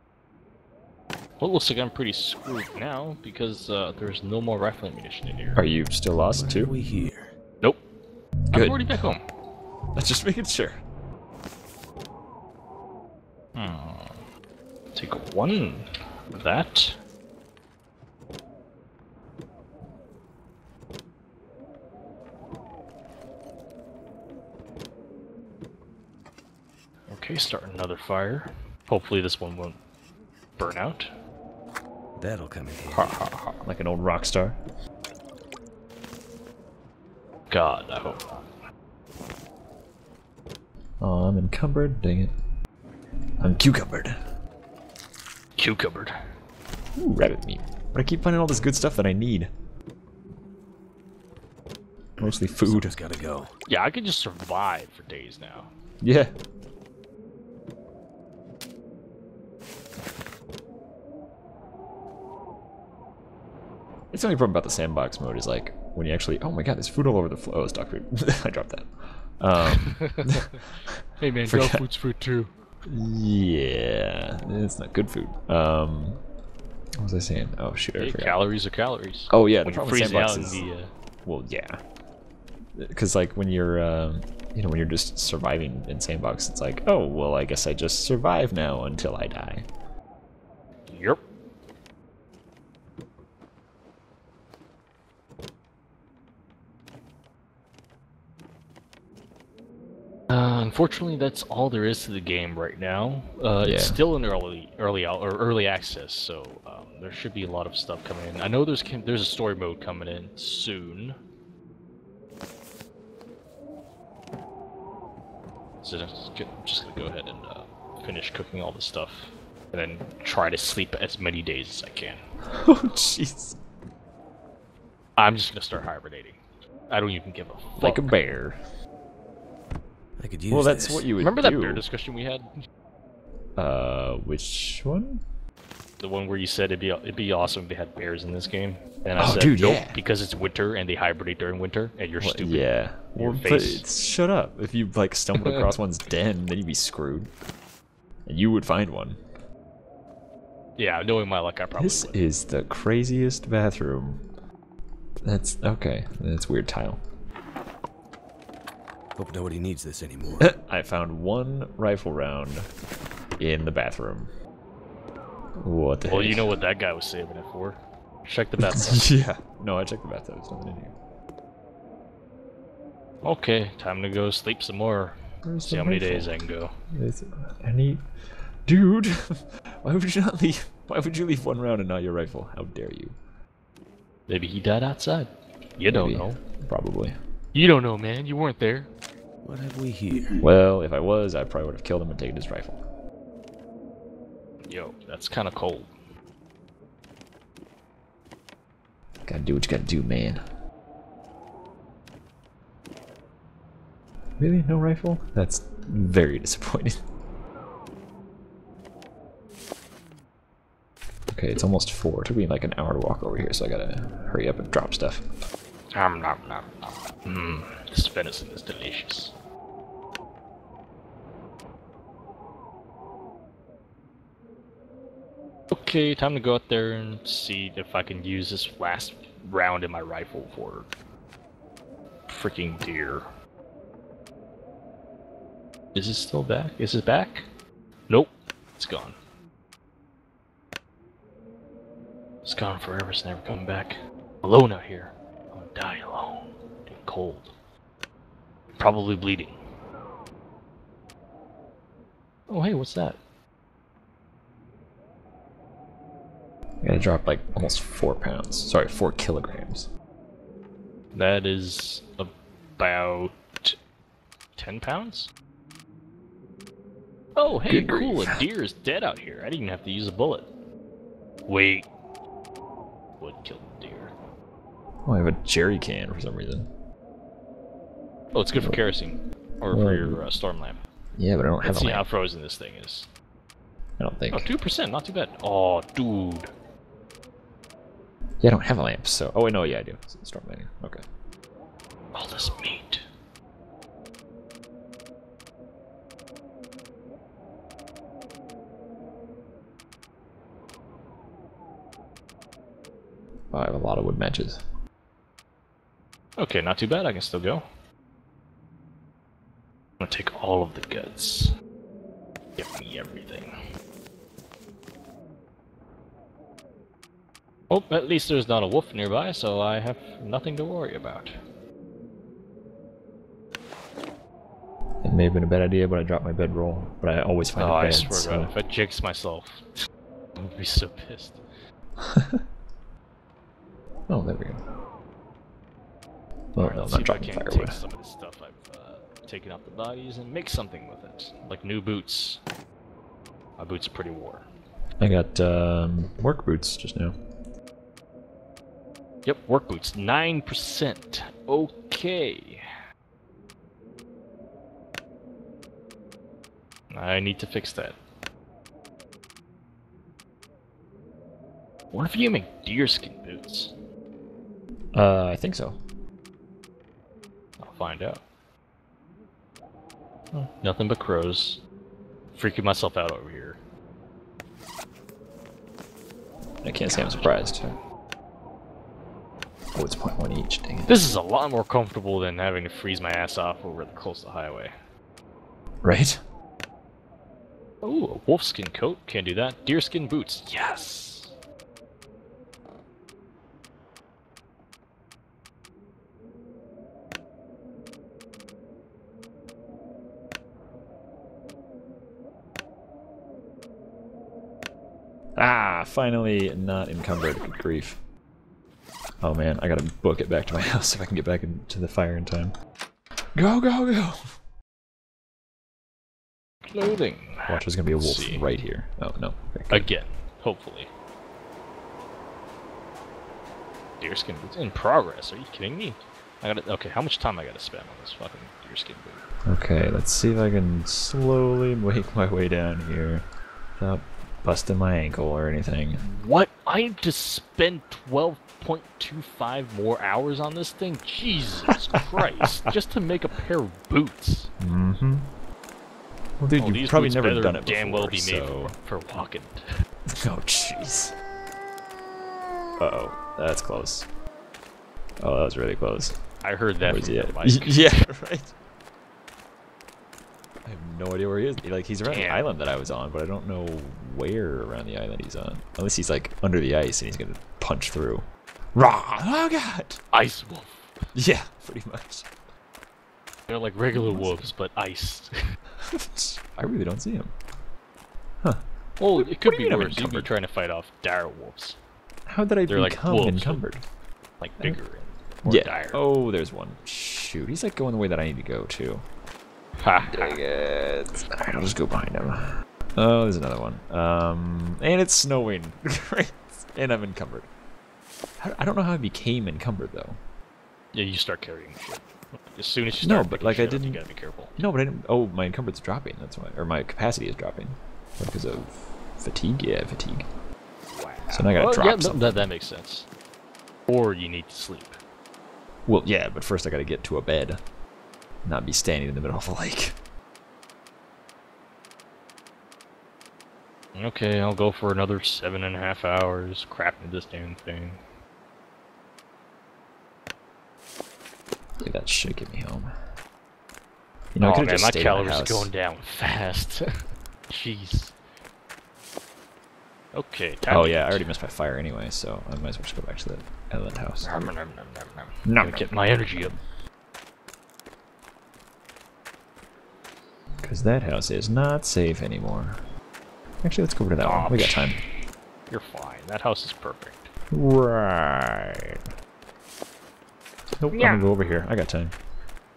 Well, it looks like I'm pretty screwed now because uh, there's no more rifle ammunition in here. Are you still lost What have too? we here? Nope. Good. I'm already back home. Let's just making sure. Hmm. Take one of that. Okay, start another fire. Hopefully this one won't burn out. That'll come in handy. Ha ha ha. Like an old rock star. God, I hope not. Oh, I'm encumbered. Dang it. I'm cucumbered. Cucumbered. Ooh, rabbit meat. But I keep finding all this good stuff that I need. Mostly food. Someone's gotta go. Yeah, I could just survive for days now. Yeah. It's the only problem about the sandbox mode is like when you actually oh my god there's food all over the floor. Oh, it's dog food. I dropped that. Um, Hey man, Forget- food's food too. yeah, it's not good food. Um, what was I saying? Oh shoot, I Hey, forgot. calories are calories. Oh yeah, the when you problem with freeze it sandbox out is the uh, well yeah, because like when you're um, you know when you're just surviving in sandbox, it's like oh well I guess I just survive now until I die. Yep. Uh, unfortunately, that's all there is to the game right now. Uh, It's still in early, early out or early access, so um, there should be a lot of stuff coming in. I know there's there's a story mode coming in soon. So I'm just gonna go ahead and uh, finish cooking all this stuff, and then try to sleep as many days as I can. oh jeez. I'm just gonna start hibernating. I don't even give a fuck. Like a bear. I could use Well, that's this. what you would Remember that do. bear discussion we had? Uh, which one? The one where you said it'd be it'd be awesome if they had bears in this game, and I Oh, said dude, nope yeah. because it's winter and they hibernate during winter, and you're Well, stupid. Yeah. Your Well, face. it's, shut up. If you like stumbled across one's den, then you'd be screwed. And you would find one. Yeah, knowing my luck, I probably This would. is the craziest bathroom. That's okay. That's weird tile. Hope nobody needs this anymore. I found one rifle round in the bathroom. What the Well, heck? you know what that guy was saving it for. Check the bathtub. yeah. No, I checked the bathtub. There's nothing in here. okay, time to go sleep some more. Where's See how many rifle? days I can go. It's, I dude. why would you not leave? Why would you leave one round and not your rifle? How dare you? Maybe he died outside. You don't Maybe. know. Probably. You don't know, man. You weren't there. What have we here? Well, if I was, I probably would have killed him and taken his rifle. Yo, that's kind of cold. Gotta do what you gotta do, man. Really? No rifle? That's very disappointing. Okay, it's almost four. It took me like an hour to walk over here, so I gotta hurry up and drop stuff. Nom nom nom nom. Mmm, this venison is delicious. Okay, time to go out there and see if I can use this last round in my rifle for freaking deer. Is it still back? Is it back? Nope, it's gone. It's gone forever. It's never coming back. Alone out here. I'm die alone. In cold. Probably bleeding. Oh hey, what's that? I gotta drop like almost four pounds. Sorry, four kilograms. That is about ten pounds. Oh hey, Good cool! grief. A deer is dead out here. I didn't even have to use a bullet. Wait. Would kill the deer. Oh, I have a jerry can for some reason. Oh, it's good for kerosene. Or Well, for your uh, storm lamp. Yeah, but I don't have Let's a see how lamp. frozen this thing is. I don't think. Oh, 2%, not too bad. Oh, dude. Yeah, I don't have a lamp, so. Oh, wait, no, yeah, I do. It's storm menu. Okay. All this meat. Oh, I have a lot of wood matches. Okay, not too bad. I can still go. I'm gonna take all of the guts. Give me everything. Oh, at least there's not a wolf nearby, so I have nothing to worry about. It may have been a bad idea, but I dropped my bedroll. But I always find oh, it I swear so. God, if I jinx myself, I'm gonna be so pissed. Oh, there we go. Well, Alright, no, I'm let's not see if I can firewood. take some of the stuff I've uh, taken off the bodies and make something with it. Like new boots. My boots are pretty worn. I got um, work boots just now. Yep, work boots, 9%. Okay. I need to fix that. What if you make deerskin boots? Uh, I think so. Find out. Oh, nothing but crows. Freaking myself out over here. I can't say I'm surprised. Oh, it's point one each. Dang it. This is a lot more comfortable than having to freeze my ass off over the close to the highway. Right? Oh, a wolfskin coat. Can't do that. Deerskin boots. Yes. Ah, finally not encumbered. Good grief. Oh man, I gotta book it back to my house if I can get back into the fire in time. Go, go, go! Clothing. Watch, there's gonna be a wolf right here. Oh, no. Again, hopefully. Deerskin boots in progress. Are you kidding me? I gotta. Okay, how much time I gotta spend on this fucking deerskin boot? Okay, let's see if I can slowly make my way down here without busting my ankle or anything. What? I have to spend twelve point two five more hours on this thing? Jesus Christ! Just to make a pair of boots. Mm-hmm. Well, dude, Oh, you've probably never done it before, damn well be made so... for, for walking. Oh, jeez. Uh-oh, that's close. Oh, that was really close. I heard that Where's from. Yeah, right. I have no idea where he is. Like, he's around the island that I was on, but I don't know where around the island he's on. Unless he's, like, under the ice and he's gonna punch through. Rah! Oh, God! Ice wolf. Yeah, pretty much. They're like regular wolves, but iced. I really don't see him. Huh. Well, it could do be worse. You'd be trying to fight off dire wolves, How did I They're like become wolves, so- encumbered? like uh, bigger and more yeah. dire. Oh, there's one. Shoot, he's like going the way that I need to go too. Ha, Dang it. Alright, I'll just go behind him. Oh, there's another one. Um, and it's snowing. And I'm encumbered. I don't know how I became encumbered though. Yeah, you start carrying shit. As soon as you start No, but like I up, didn't- You gotta be careful. No, but I didn't. Oh, my encumbered's dropping. That's why, or my capacity is dropping because of fatigue. Yeah, fatigue. Wow. So now I gotta Well, drop yeah, something. that, that makes sense. Or you need to sleep. Well, yeah, but first I gotta get to a bed, not be standing in the middle of a lake. Okay, I'll go for another seven and a half hours crafting this damn thing. Dude, that should get me home. You know, I oh could've man, just my stayed at my calories going down fast. Jeez. Okay. time Oh yeah, I already missed my fire anyway, so I might as well just go back to the Island house. Nom, nom, nom, nom, nom. Nom, nom, get my energy up. Because that house is not safe anymore. Actually, let's go over to that Aw, one. We got time. You're fine. That house is perfect. Right. Nope, I'm gonna go over here. I got time.